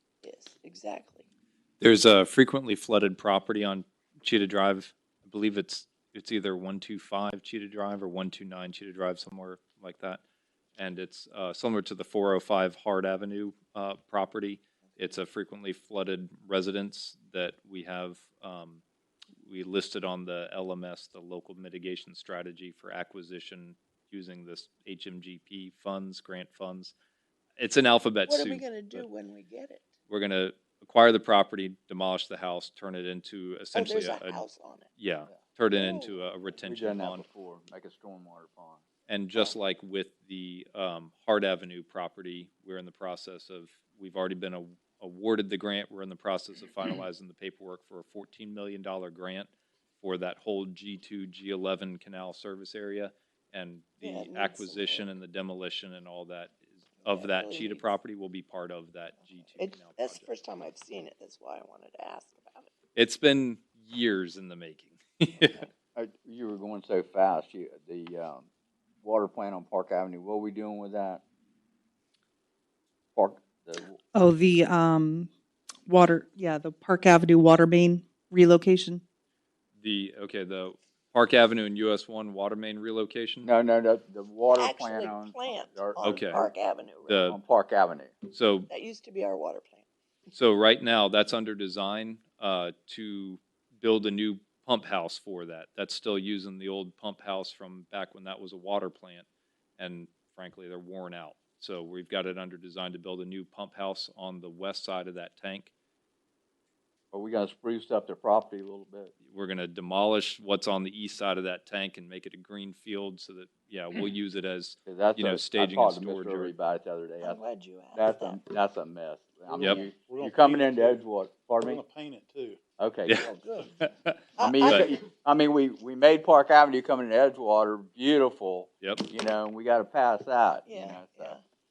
is exactly. There's a frequently flooded property on Cheetah Drive. I believe it's, it's either one two five Cheetah Drive or one two nine Cheetah Drive, somewhere like that. And it's uh, similar to the four oh five Hard Avenue uh, property. It's a frequently flooded residence that we have, um, we listed on the LMS, the local mitigation strategy for acquisition using this HMGP funds, grant funds. It's an alphabet What soup. are we gonna do but- when we get it? we're gonna acquire the property, demolish the house, turn it into Oh, essentially there's a, a a- house on it. yeah, turn it Oh. into a We've retention done that pond. before, make a stormwater pond. And just like with the, um, Hart Avenue property, we're in the process of, we've already been a- awarded the grant. We're in the process of finalizing the paperwork for a fourteen million dollar grant for that whole G two, G eleven canal service area. And Yeah, it needs the some acquisition work. and the demolition and all that is- Yeah, of it that really Cheetah needs- property will be part of that G two It, canal that's the project. first time I've seen it, that's why I wanted to ask about it. It's been years in the making. Uh, You were going so fast, you, the, um, water plant on Park Avenue, what are we doing with that? Park, the, Oh, the um, water, yeah, the Park Avenue water main relocation. the okay, the Park Avenue and US One water main relocation. no, no, the, the water plant Actually, on. plant or- on Okay. Uh, Park Avenue, right? The On Park Avenue. so that used to be our water plant. so right now that's under design uh, to build a new pump house for that. That's still using the old pump house from back when that was a water plant, and frankly they're worn out. So we've got it under design to build a new pump house on the west side of that tank. Are we gonna spruce up the property a little bit? we're gonna demolish what's on the east side of that tank and make it a green field so that, yeah, we'll use it as, 'Cause that's You know, a- staging I and talked to storage Mr. area. Irby about it the other day. I- I'm glad you asked That's a, that. that's a mess. I mean, Yep. you- We're gonna You're coming paint into it too. Edgewater, pardon We're me? gonna paint it too. Okay. Yeah. good. Good. I mean, I- you- I mean, we, we made Park Avenue coming to Edgewater beautiful, yep, you know, and we gotta pass that, you Yeah, know, yeah. so.